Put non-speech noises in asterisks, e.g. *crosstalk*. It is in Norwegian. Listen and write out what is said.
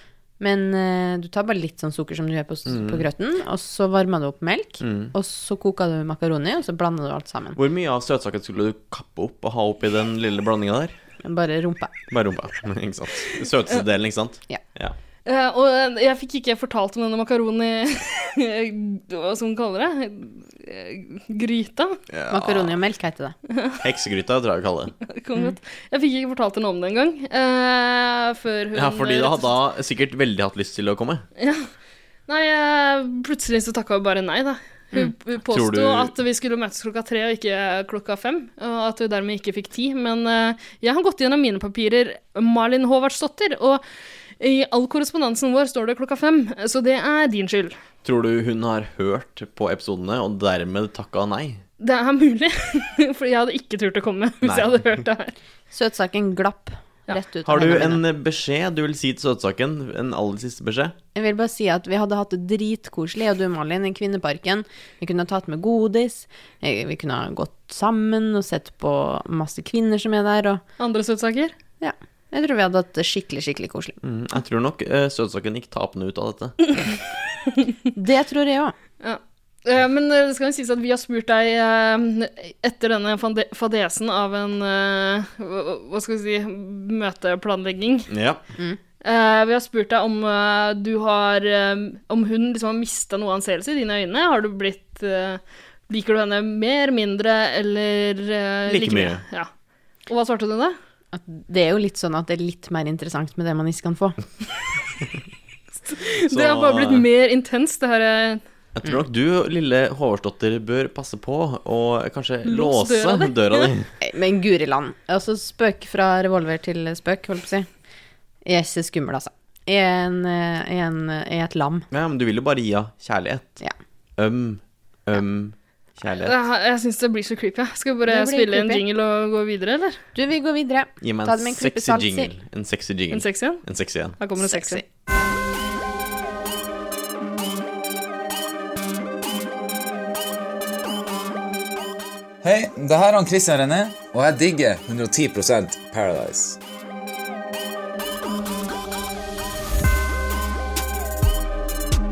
Men eh, du tar bare litt sånn sukker som du gjør på, s- Mm. på grøten, og så varmer du opp melk, Mm. og så koker du makaroni, og så blander du alt sammen. Hvor mye av søtsaken skulle du kappe opp og ha oppi den lille blandinga der? Bare rumpa. Bare rumpa. *laughs* ikke sant. Søteste delen, ikke sant? Ja. Eh, og jeg fikk ikke fortalt om denne makaroni *laughs* Hva som hun kaller det? Eh, Gryta? Ja. Makaroni og melk heter det. Heksegryta, tror jeg vi kaller det. Det kom godt. Jeg fikk ikke fortalt henne om det engang. Uh, før hun Ja, fordi da hadde hun sikkert veldig hatt lyst til å komme. Ja. Nei, eh, plutselig så takka hun bare nei, da. Hun hun Mm. Tror påsto du- at vi skulle møtes klokka tre og ikke klokka fem, og at hun dermed ikke fikk tid. Men eh, jeg har gått gjennom mine papirer, Malin Håvardsdottir, og i all korrespondansen vår står det klokka fem, så det er din skyld. Tror du hun har hørt på episodene og dermed takka nei? Det er mulig, *laughs* for jeg hadde ikke turt å komme hvis Nei. jeg hadde hørt det her. Søtsaken glapp rett ut. av Har du hendene en beskjed du vil si til søtsaken? En aller siste beskjed? Jeg vil bare si at vi hadde hatt det dritkoselig, og du, Malin, i Kvinneparken. Vi kunne ha tatt med godis, eh, vi kunne ha gått sammen og sett på masse kvinner som er der, og Andre søtsaker? Ja. Jeg tror vi hadde hatt det skikkelig, skikkelig koselig. Mm, jeg tror nok eh, søtsaken gikk tapende ut av dette. Det tror jeg òg. Ja. Eh, Men eh, det skal jo sies at vi har spurt deg eh, etter denne fande- fadesen av en eh, hva- Hva skal vi si møteplanlegging. Ja. Eh, Vi har spurt deg om eh, du har eh, Om hun liksom har mista noe anseelse i dine øyne. Har du blitt eh, Liker du henne mer, mindre eller eh, Like like mye. Ja. Og hva svarte du *laughs* da? Det er jo litt sånn at det er litt mer interessant med det man ikke kan få. Det har bare blitt mer intenst, det her. eh, Jeg tror nok du, lille Håvardsdotter, bør passe på å kanskje Lås låse døra di. døra *laughs* di. Men guri land. Altså, spøk fra revolver til spøk, holdt på å si. Jeg er ikke skummel, altså. Jeg er, en, eh, jeg er en, eh, jeg er et lam. Ja, men du vil jo bare gi henne kjærlighet. Ja. Øm, øm, kjærlighet. Jeg, jeg syns det blir så creepy. jeg. Skal vi bare Det blir spille en creepy. jingle og gå videre, eller? Du, vi går videre. Gi meg Ta det en med en klype sexy salt, si. jingle. En sexy jingle. En sexy en? En sexy en. Her kommer det sexy. Hei, det her er han Christian René, og jeg digger 110 Paradise.